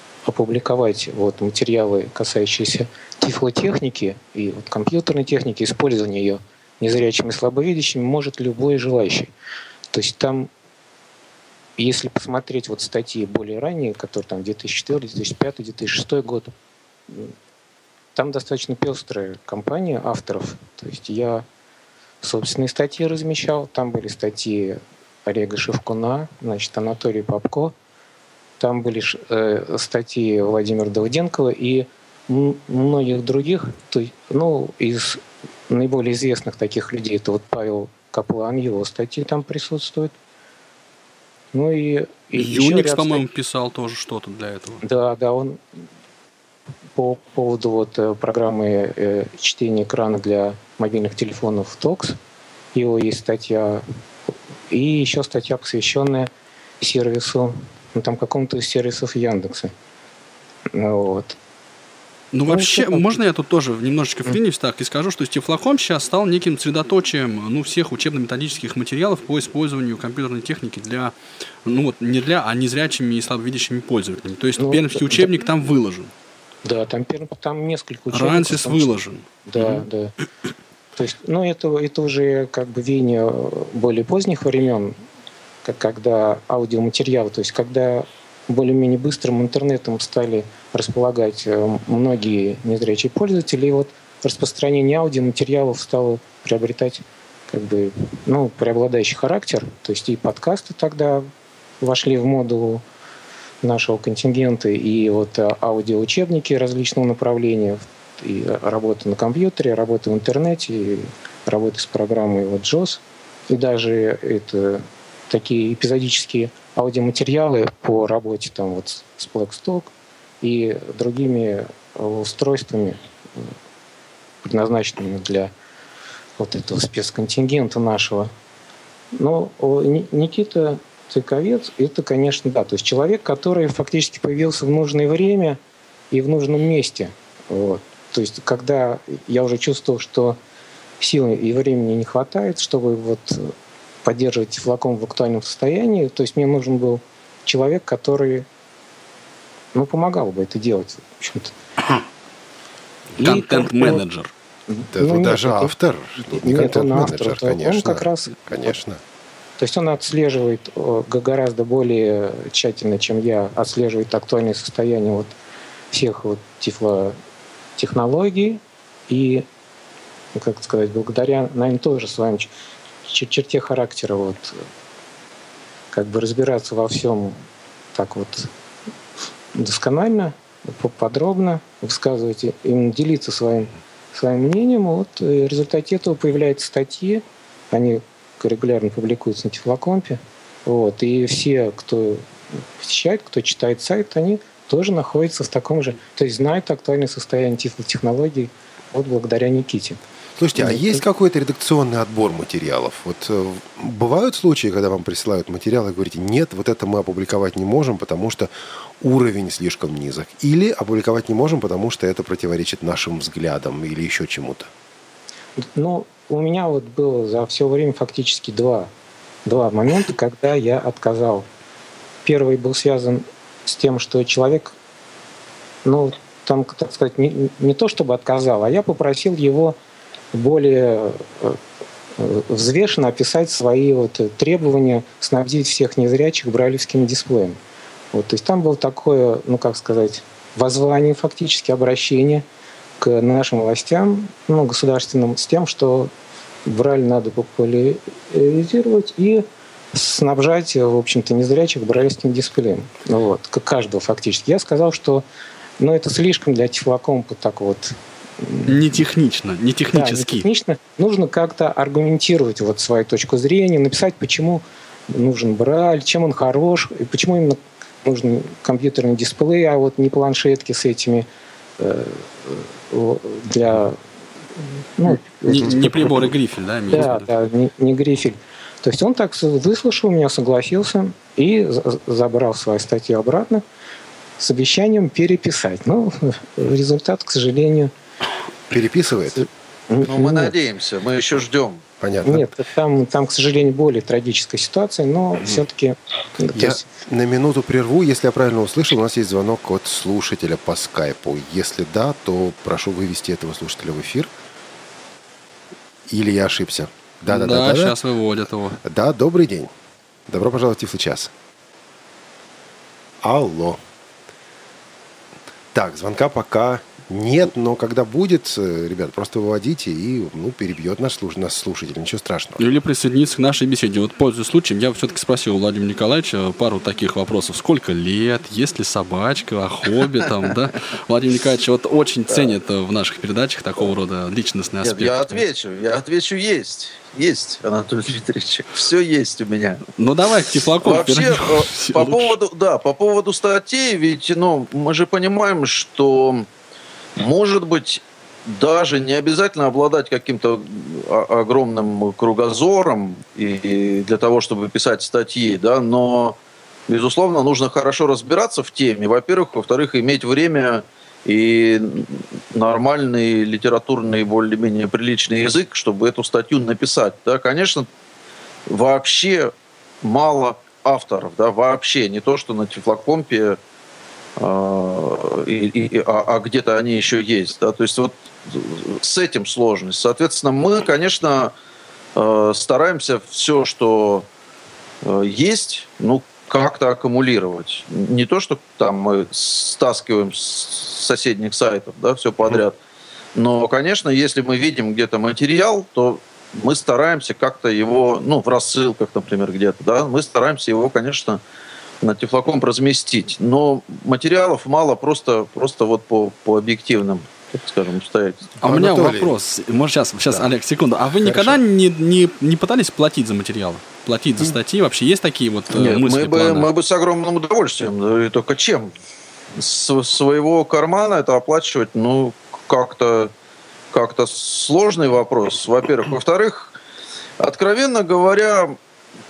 опубликовать вот материалы, касающиеся тифлотехники и вот компьютерной техники, использования ее незрячими и слабовидящими может любой желающий. То есть там, если посмотреть вот статьи более ранние, которые там 2004, 2005, 2006 год, там достаточно пестрая компания авторов. То есть я собственные статьи размещал, там были статьи Олега Шевкуна, значит, Анатолия Попко, там были э, статьи Владимира Давыденкова и многих других, то, ну, из наиболее известных таких людей, это вот Павел Каплан, его статьи там присутствуют. Ну и, и Юникс, по-моему, писал тоже что-то для этого. Да, да, он по поводу вот э, программы э, чтения экрана для мобильных телефонов TOX, его есть статья, и еще статья, посвященная сервису ну, там какому-то из сервисов Яндекса. Вот. Ну, вообще, можно я тут тоже немножечко вклинюсь так и скажу, что Тифлоком сейчас стал неким средоточием ну, всех учебно-методических материалов по использованию компьютерной техники для, ну вот, не для, а незрячими и слабовидящими пользователями. То есть ну, пермский учебник там выложен. Да, там, там несколько учебников. Рансис выложен. Да, да. То есть, ну, это, это уже как бы веяние более поздних времен, как когда аудиоматериалы, то есть когда более-менее быстрым интернетом стали располагать э, многие незрячие пользователи, и вот распространение аудиоматериалов стало приобретать как бы, ну, преобладающий характер. То есть и подкасты тогда вошли в моду нашего контингента, и вот э, аудиоучебники различного направления, и работа на компьютере, работа в интернете, и работа с программой вот JOS, и даже это такие эпизодические аудиоматериалы по работе там вот с Blackstock, и другими устройствами, предназначенными для вот этого спецконтингента нашего. Но Никита Цыковец – это, конечно, да, то есть человек, который фактически появился в нужное время и в нужном месте. Вот. То есть когда я уже чувствовал, что сил и времени не хватает, чтобы вот поддерживать флакон в актуальном состоянии, то есть мне нужен был человек, который ну, помогал бы это делать, в общем-то. Контент-менеджер. Да, ну, нет, даже это, автор, не нет, он автор, конечно. Он как раз, конечно. То есть он отслеживает гораздо более тщательно, чем я, отслеживает актуальное состояние вот всех вот тифлотехнологий и, ну, как сказать, благодаря, наверное, тоже с вами черте характера вот как бы разбираться во всем так вот досконально, подробно высказывать, именно делиться своим, своим мнением. Вот в результате этого появляются статьи, они регулярно публикуются на Тифлокомпе. Вот, и все, кто посещает, кто читает сайт, они тоже находятся в таком же, то есть знают актуальное состояние тифлотехнологий вот благодаря Никите. Слушайте, а есть какой-то редакционный отбор материалов? Вот э, бывают случаи, когда вам присылают материалы и говорите, нет, вот это мы опубликовать не можем, потому что уровень слишком низок. Или опубликовать не можем, потому что это противоречит нашим взглядам или еще чему-то. Ну, у меня вот было за все время фактически два, два момента, когда я отказал. Первый был связан с тем, что человек, ну, там, так сказать, не, не то чтобы отказал, а я попросил его более э, взвешенно описать свои вот требования, снабдить всех незрячих брайлевским дисплеем. Вот, то есть там было такое, ну как сказать, воззвание фактически, обращение к нашим властям, ну, государственным, с тем, что Брайль надо популяризировать и снабжать, в общем-то, незрячих брайлевским дисплеем. Вот, каждого фактически. Я сказал, что ну, это слишком для тифлокомпа так вот не технично, не технически. Да, не технично. Нужно как-то аргументировать вот свою точку зрения, написать, почему нужен Брайль, чем он хорош, и почему именно нужен компьютерный дисплей, а вот не планшетки с этими э, для... Ну, не, не приборы грифель, да? Да, да, не, не грифель. То есть он так выслушал меня, согласился и забрал свою статью обратно с обещанием переписать. Но результат, к сожалению, переписывает? Ну, мы Нет. надеемся, мы еще ждем. Понятно. Нет, там, там, к сожалению, более трагическая ситуация, но mm все-таки... Я есть... на минуту прерву. Если я правильно услышал, у нас есть звонок от слушателя по скайпу. Если да, то прошу вывести этого слушателя в эфир. Или я ошибся? Да, да, да. Да, сейчас да. выводят его. Да, добрый день. Добро пожаловать в Тифлый час. Алло. Так, звонка пока нет, но когда будет, э, ребят, просто выводите и ну, перебьет наш, слуш... нас слушатель, ничего страшного. Или присоединиться к нашей беседе. Вот, пользуясь случаем, я все-таки спросил у Владимира Николаевича пару таких вопросов. Сколько лет, есть ли собачка, о хобби там, да? Владимир Николаевич вот очень ценит в наших передачах такого рода личностные аспекты. я отвечу, я отвечу, есть. Есть, Анатолий Дмитриевич. Все есть у меня. Ну давай к. Вообще, э, по поводу, да, по поводу статей, ведь ну, мы же понимаем, что может быть, даже не обязательно обладать каким-то огромным кругозором и для того, чтобы писать статьи, да, но, безусловно, нужно хорошо разбираться в теме, во-первых, во-вторых, иметь время и нормальный литературный, более-менее приличный язык, чтобы эту статью написать. Да, конечно, вообще мало авторов, да, вообще не то, что на Тифлокомпе а, и, и, а, а где-то они еще есть. Да? То есть вот с этим сложность. Соответственно, мы, конечно, э, стараемся все, что э, есть, ну, как-то аккумулировать. Не то, что там мы стаскиваем с соседних сайтов, да, все подряд. Но, конечно, если мы видим где-то материал, то мы стараемся как-то его, ну, в рассылках, например, где-то, да, мы стараемся его, конечно, на тефлоком разместить. Но материалов мало просто, просто вот по, по объективным так скажем, обстоятельствам. А у меня Анатолий. вопрос. Может, сейчас, сейчас, да. Олег, секунду. А вы Хорошо. никогда не, не, не пытались платить за материалы? Платить за статьи? Вообще есть такие вот э, Нет, мысли, мы бы, мы бы с огромным удовольствием. Только чем? с своего кармана это оплачивать, ну, как-то как-то сложный вопрос, во-первых. Во-вторых, откровенно говоря,